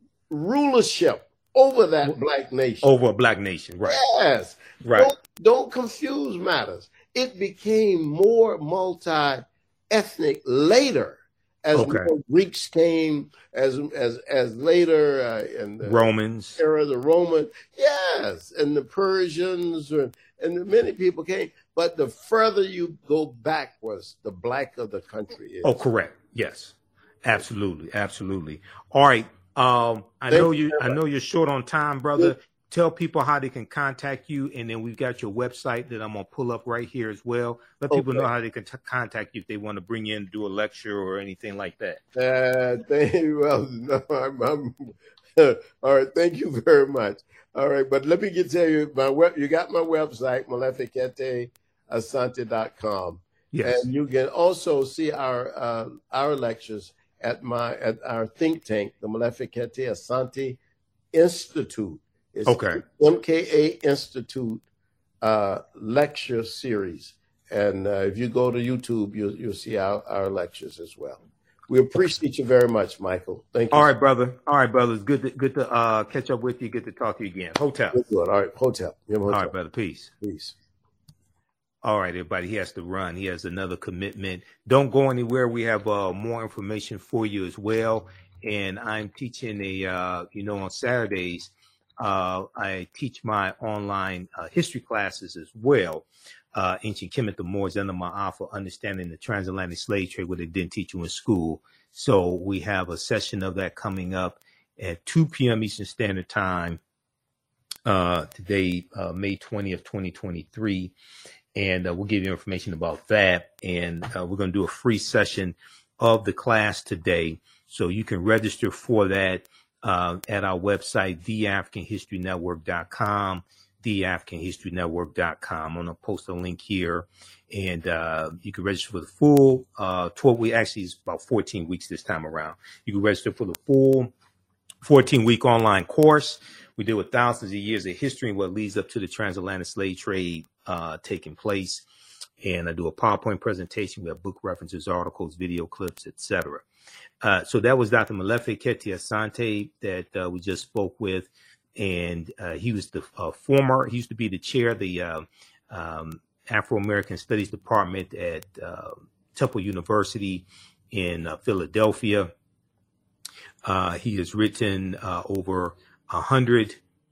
rulership over that black nation. Over a black nation, right. Yes. Right. Don't, don't confuse matters. It became more multi ethnic later as okay. Greeks came, as as as later uh, in the Romans era, the Roman, yes, and the Persians, and, and many people came. But the further you go backwards, the blacker the country is. Oh, correct. Yes, absolutely, absolutely. All right. Um, I Thank know you. I know you're short on time, brother tell people how they can contact you, and then we've got your website that I'm gonna pull up right here as well. Let okay. people know how they can t- contact you if they want to bring you in, do a lecture or anything like that. Uh, thank you. Well, no, I'm, I'm all right. Thank you very much. All right, but let me get tell you my web. You got my website, maleficeasante.com. Yes, and you can also see our uh, our lectures at my at our think tank, the Malefic Asante Institute It's Okay. MKA Institute uh, lecture series. And uh, if you go to YouTube, you'll, you'll see our, our lectures as well. We appreciate you very much, Michael. Thank you. All right, brother. All right, brother. It's good to good to uh, catch up with you. Good to talk to you again. Hotep. All right, Hotep. Him All Hotep. right, brother. Peace. Peace. All right, everybody. He has to run. He has another commitment. Don't go anywhere. We have uh, more information for you as well. And I'm teaching a, uh, you know, on Saturdays, uh, I teach my online uh, history classes as well. Uh, ancient Kemet, the Moors, and the Ma'afa, understanding the transatlantic slave trade, what they didn't teach you in school. So we have a session of that coming up at 2 p.m. Eastern Standard Time uh, today, uh, May 20th, 2023 and uh, we'll give you information about that. And we're going to do a free session of the class today, so you can register for that uh, at our website, theafricanhistorynetwork.com, theafricanhistorynetwork.com. I'm going to post a link here, and uh, you can register for the full uh, 12 week. Actually, it's about 14 weeks this time around. You can register for the full 14 week online course. We deal with thousands of years of history and what leads up to the transatlantic slave trade uh, taking place. And I do a PowerPoint presentation. We have book references, articles, video clips, etc. Uh, so that was Dr. Molefi Kete Asante that uh, we just spoke with. And uh, he was the uh, former, he used to be the chair of the uh, um, Afro American Studies Department at uh, Temple University in Philadelphia. He has written over a hundred